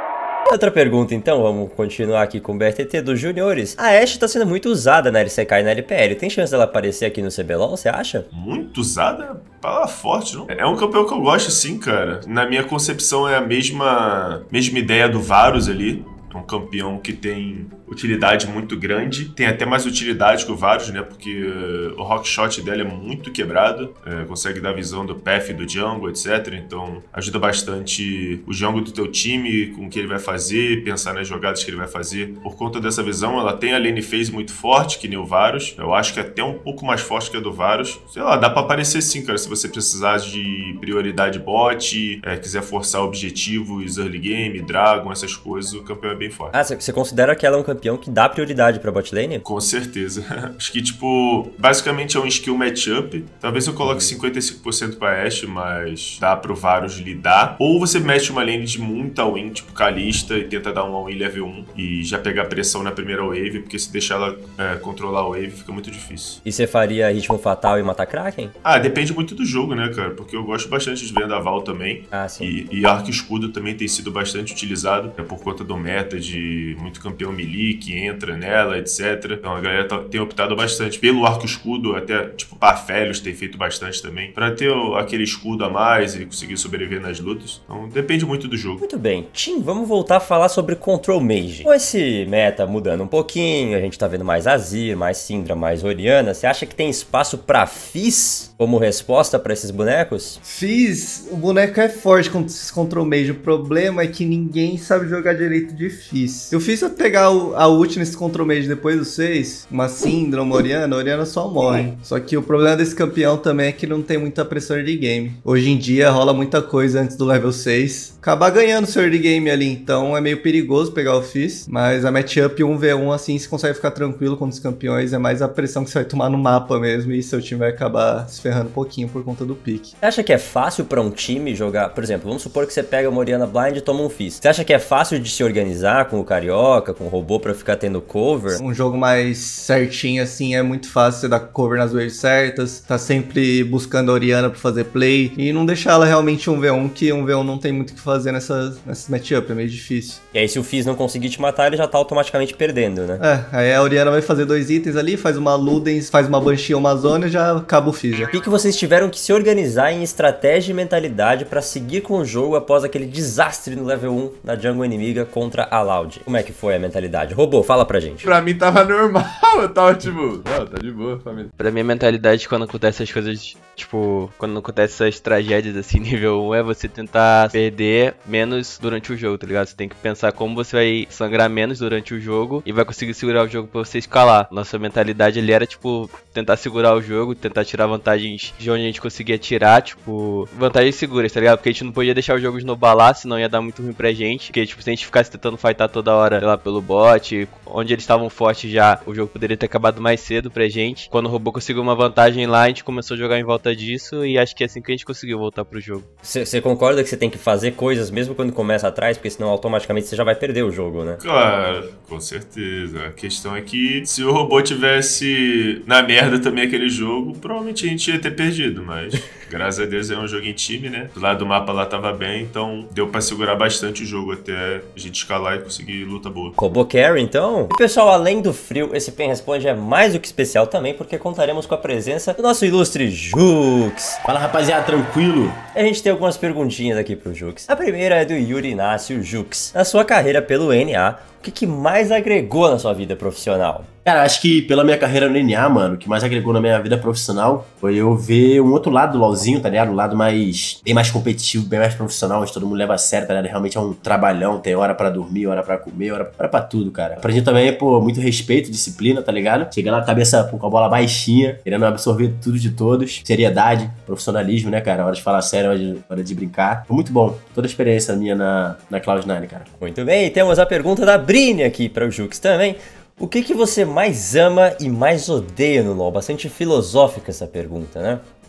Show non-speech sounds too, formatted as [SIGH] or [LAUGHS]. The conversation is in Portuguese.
Outra pergunta, então, vamos continuar aqui com o BRTT dos juniores. A Ashe tá sendo muito usada na LCK e na LPL. Tem chance dela aparecer aqui no CBLOL, você acha? Muito usada? Fala forte, não? É um campeão que eu gosto, sim, cara. Na minha concepção é a mesma, mesma ideia do Varus ali. Um campeão que tem utilidade muito grande. Tem até mais utilidade que o Varus, né? Porque uh, o rock shot dele é muito quebrado. É, consegue dar visão do path do jungle, etc. Então ajuda bastante o jungle do teu time, com o que ele vai fazer, pensar nas jogadas que ele vai fazer. Por conta dessa visão, ela tem a lane phase muito forte, que nem o Varus. Eu acho que é até um pouco mais forte que a do Varus. Sei lá, dá pra aparecer sim, cara. Se você precisar de prioridade bot, é, quiser forçar objetivos, early game, dragon, essas coisas, o campeão é bem forte. Ah, você considera que ela é um campeão que dá prioridade pra bot lane? Com certeza. [LAUGHS] Acho que, tipo, basicamente é um skill matchup. Talvez eu coloque 55% pra Ashe, mas dá pro Varus lidar. Ou você mexe uma lane de muita win, tipo Kalista, e tenta dar um win level 1 e já pegar pressão na primeira wave, porque se deixar ela é, controlar a wave fica muito difícil. E você faria ritmo fatal e matar Kraken? Ah, depende muito do jogo, né, cara? Porque eu gosto bastante de Vendaval também. Ah, sim. E, e Arco Escudo também tem sido bastante utilizado, é por conta do meta de muito campeão melee que entra nela, etc. Então a galera tá, tem optado bastante pelo arco escudo, até tipo Parfélios tem feito bastante também, para ter o, aquele escudo a mais e conseguir sobreviver nas lutas. Então depende muito do jogo. Muito bem. Tim, vamos voltar a falar sobre Control Mage. Com esse meta mudando um pouquinho, a gente tá vendo mais Azir, mais Syndra, mais Oriana, você acha que tem espaço para Fizz como resposta para esses bonecos? Fizz, o boneco é forte contra esses Control Mage. O problema é que ninguém sabe jogar direito de Fizz. Eu fiz eu pegar o, a ult nesse Control Mage depois do 6, uma Syndra, uma Oriana, a Oriana só morre. Só que o problema desse campeão também é que não tem muita pressão de game. Hoje em dia rola muita coisa antes do level 6. Acabar ganhando seu early game ali, então é meio perigoso pegar o Fizz. Mas a matchup 1v1 assim, você consegue ficar tranquilo com os campeões. É mais a pressão que você vai tomar no mapa mesmo e seu time vai acabar se ferrando um pouquinho por conta do pique. Você acha que é fácil para um time jogar? Por exemplo, vamos supor que você pega uma Oriana Blind e toma um Fizz. Você acha que é fácil de se organizar com o Carioca, com o robô para ficar tendo cover. Um jogo mais certinho assim é muito fácil você dar cover nas waves certas, tá sempre buscando a Oriana pra fazer play e não deixar ela realmente um V1, que um V1 não tem muito o que fazer nessa, nessa matchup, é meio difícil. E aí se o Fizz não conseguir te matar, ele já tá automaticamente perdendo, né? É, aí a Oriana vai fazer dois itens ali, faz uma Ludens, faz uma Banshee ou uma Zona e já acaba o Fizz. Já. O que, que vocês tiveram que se organizar em estratégia e mentalidade para seguir com o jogo após aquele desastre no level 1 na jungle inimiga contra a Loud? Como é que foi a mentalidade? Robô, fala pra gente. Pra mim tava normal, [LAUGHS] eu tava tipo, não, tá de boa, família. Pra mim a mentalidade quando acontece essas coisas, tipo, quando acontece essas tragédias assim, [LAUGHS] nível 1, é você tentar perder menos durante o jogo, tá ligado? Você tem que pensar como você vai sangrar menos durante o jogo e vai conseguir segurar o jogo pra você escalar. Nossa mentalidade ali era, tipo, tentar segurar o jogo, tentar tirar vantagens de onde a gente conseguia tirar, tipo, vantagens seguras, tá ligado? Porque a gente não podia deixar o jogo esnobalar, senão ia dar muito ruim pra gente. Porque, tipo, se a gente ficasse tentando fightar toda hora, sei lá, pelo bot, onde eles estavam fortes já, o jogo poderia ter acabado mais cedo pra gente. Quando o robô conseguiu uma vantagem lá, a gente começou a jogar em volta disso e acho que é assim que a gente conseguiu voltar pro jogo. Você concorda que você tem que fazer coisas mesmo quando começa atrás, porque senão automaticamente você já vai perder o jogo, né? Claro, com certeza. A questão é que se o robô tivesse na merda também aquele jogo, provavelmente a gente ia ter perdido, mas [LAUGHS] graças a Deus é um jogo em time, né? Do lado do mapa lá tava bem, então deu para segurar bastante o jogo até a gente escalar e conseguir luta boa. Robô Carry, então? E pessoal, além do frio, esse Pen Responde é mais do que especial também, porque contaremos com a presença do nosso ilustre Jux. Fala rapaziada, tranquilo? A gente tem algumas perguntinhas aqui pro Jux. A primeira é do Yuri Inácio Jux. Na sua carreira pelo NA, o que, que mais agregou na sua vida profissional? Cara, acho que pela minha carreira no NA, mano, o que mais agregou na minha vida profissional foi eu ver um outro lado do LoLzinho, tá ligado? Um lado mais, bem mais competitivo, bem mais profissional, onde todo mundo leva a sério, tá ligado? Realmente é um trabalhão, tem hora para dormir, hora para comer, hora, hora pra tudo, cara. Aprendi também, pô, muito respeito, disciplina, tá ligado? Cheguei lá, cabeça com a bola baixinha, querendo absorver tudo de todos. Seriedade, profissionalismo, né, cara? Hora de falar sério, hora de, hora de brincar. Foi muito bom. Toda a experiência minha na, na Cloud9, cara. Muito bem, temos a pergunta da Brini aqui para o Jux também. O que, que você mais ama e mais odeia no LoL? Bastante filosófica essa pergunta, né?